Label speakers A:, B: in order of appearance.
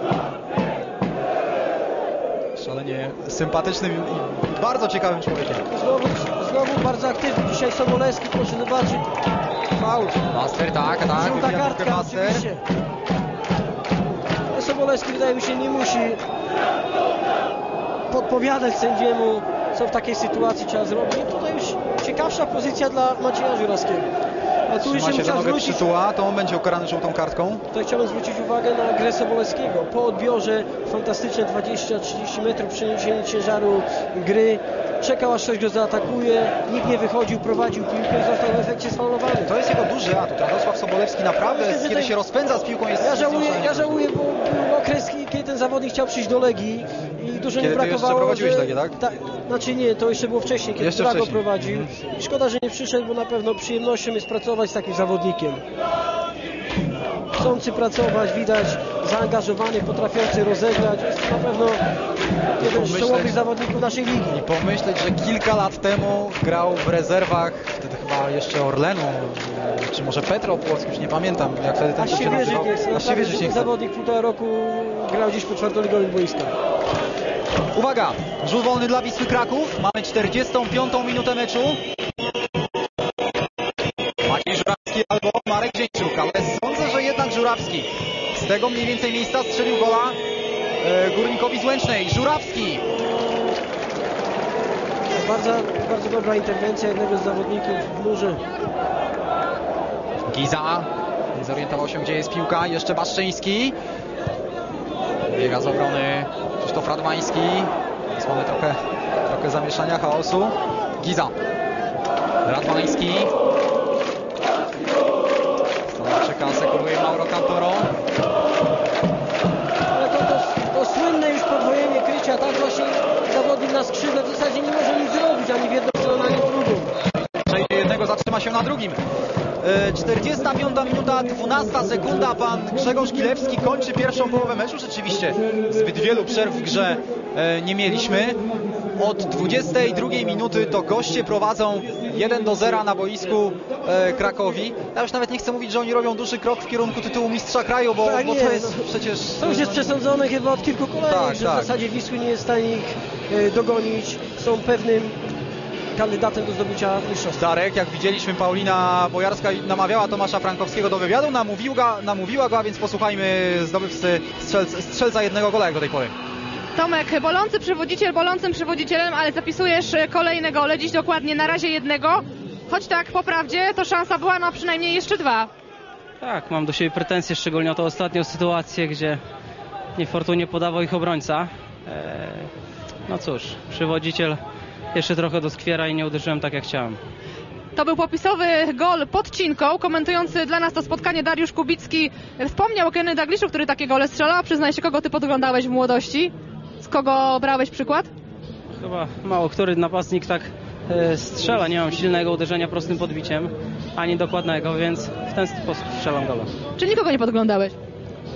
A: Szalenie sympatycznym i bardzo ciekawym człowiekiem.
B: Znowu, znowu bardzo aktywny dzisiaj Sobolewski, proszę zobaczyć. Faul.
A: Master, tak, tak.
B: Żółta kartka
A: Master.
B: oczywiście. Sobolewski wydaje mi się nie musi podpowiadać sędziemu, co w takiej sytuacji trzeba zrobić. I tutaj już ciekawsza pozycja dla Macieja Żurawskiego. A tu
A: Trzyma się za nogę
B: zwrócić,
A: przytuła, to on będzie ukarany żółtą kartką.
B: tutaj chciałbym zwrócić uwagę na grę Sobolewskiego. Po odbiorze fantastyczne 20-30 metrów przeniesienie ciężaru gry. Czekał aż ktoś go zaatakuje, nikt nie wychodził, prowadził piłkę i został w efekcie sfaulowany.
A: To jest jego duży atut. Radosław Sobolewski naprawdę,
B: Myślę,
A: kiedy
B: ten-
A: się rozpędza z piłką, jest
B: Ja żałuję, ja żałuję, bo był okres, kiedy ten zawodnik chciał przyjść do Legii i dużo
A: Kiedy ty
B: brakowało.
A: jeszcze prowadziłeś
B: że-
A: Legię, tak?
B: Ta, znaczy nie, to jeszcze było wcześniej, kiedy
A: Jeszcze wcześniej. Mhm.
B: prowadził. I szkoda, że nie przyszedł, bo na pewno przyjemnością jest pracować z takim zawodnikiem. Chcący pracować, widać, zaangażowany, potrafiący rozegrać. Jest to na pewno jeden z czołowych zawodników naszej ligi.
A: I pomyśleć, że kilka lat temu grał w rezerwach, wtedy chyba jeszcze Orlenu, czy może Petro Płock, już nie pamiętam, jak wtedy ten
B: A
A: się
B: Siewierzyk
A: nie chce.
B: zawodnik półtora roku grał gdzieś po czwartoligowym boisku.
A: Uwaga, rzut wolny dla Wisły Kraków. Mamy 45 minutę meczu. Maciej Żurawski albo Marek Dzieńczuk, ale sądzę, że jednak Żurawski z tego mniej więcej miejsca strzelił gola e, Górnikowi z Łęcznej. Żurawski
B: Bardzo, bardzo dobra interwencja jednego z zawodników w murze.
A: Giza. Zorientował się, gdzie jest piłka. Jeszcze Baszczyński. Biega z obrony Krzysztof Radwański. Jest mamy trochę, trochę zamieszania, chaosu. Giza. Radwański. Stanowczyka asekuruje Mauro Cantoro.
B: Ale to, to, to słynne już podwojenie krycia, tak właśnie zawodnik na skrzydle w zasadzie nie może nic zrobić, ani w jedną stronę, ani w drugą.
A: Jednego, zatrzyma się na drugim. E, 45 minuta, 12 sekunda. Pan Grzegorz Kilewski kończy pierwszą połowę meczu. Rzeczywiście zbyt wielu przerw w grze e, nie mieliśmy. Od 22 minuty to goście prowadzą 1 do 0 na boisku e, Krakowi. Ja już nawet nie chcę mówić, że oni robią duży krok w kierunku tytułu mistrza kraju, bo,
B: Tak,
A: bo to jest
B: no.
A: przecież...
B: To już jest przesądzone chyba od kilku kolejnych,
A: Tak,
B: że
A: tak.
B: w zasadzie Wisły nie jest w stanie ich e, dogonić. Są pewnym kandydatem do zdobycia mistrzostwa.
A: Darek, jak widzieliśmy, Paulina Bojarska namawiała Tomasza Frankowskiego do wywiadu, namówił go, namówiła go, a więc posłuchajmy zdobywcy strzelca, strzelca jednego gola jak do tej pory.
C: Tomek, bolący przywodziciel bolącym przywodzicielem, ale zapisujesz e, kolejne gole, dziś dokładnie na razie jednego. Choć tak, po prawdzie, to szansa była na przynajmniej jeszcze dwa.
D: Tak, mam do siebie pretensje, szczególnie o tę ostatnią sytuację, gdzie niefortunnie podawał ich obrońca. Eee, no cóż, przywodziciel jeszcze trochę do skwiera i nie uderzyłem tak jak chciałem.
C: To był popisowy gol pod Cinką. Komentujący dla nas to spotkanie Dariusz Kubicki wspomniał o Kenny Dagliszu, który takie gole strzelał. Przyznaj się, kogo ty podglądałeś w młodości? Z kogo brałeś przykład?
D: Chyba mało który napastnik tak e, strzela. Nie mam silnego uderzenia prostym podbiciem, ani dokładnego, więc w ten sposób strzelam gola.
C: Czy nikogo nie podglądałeś?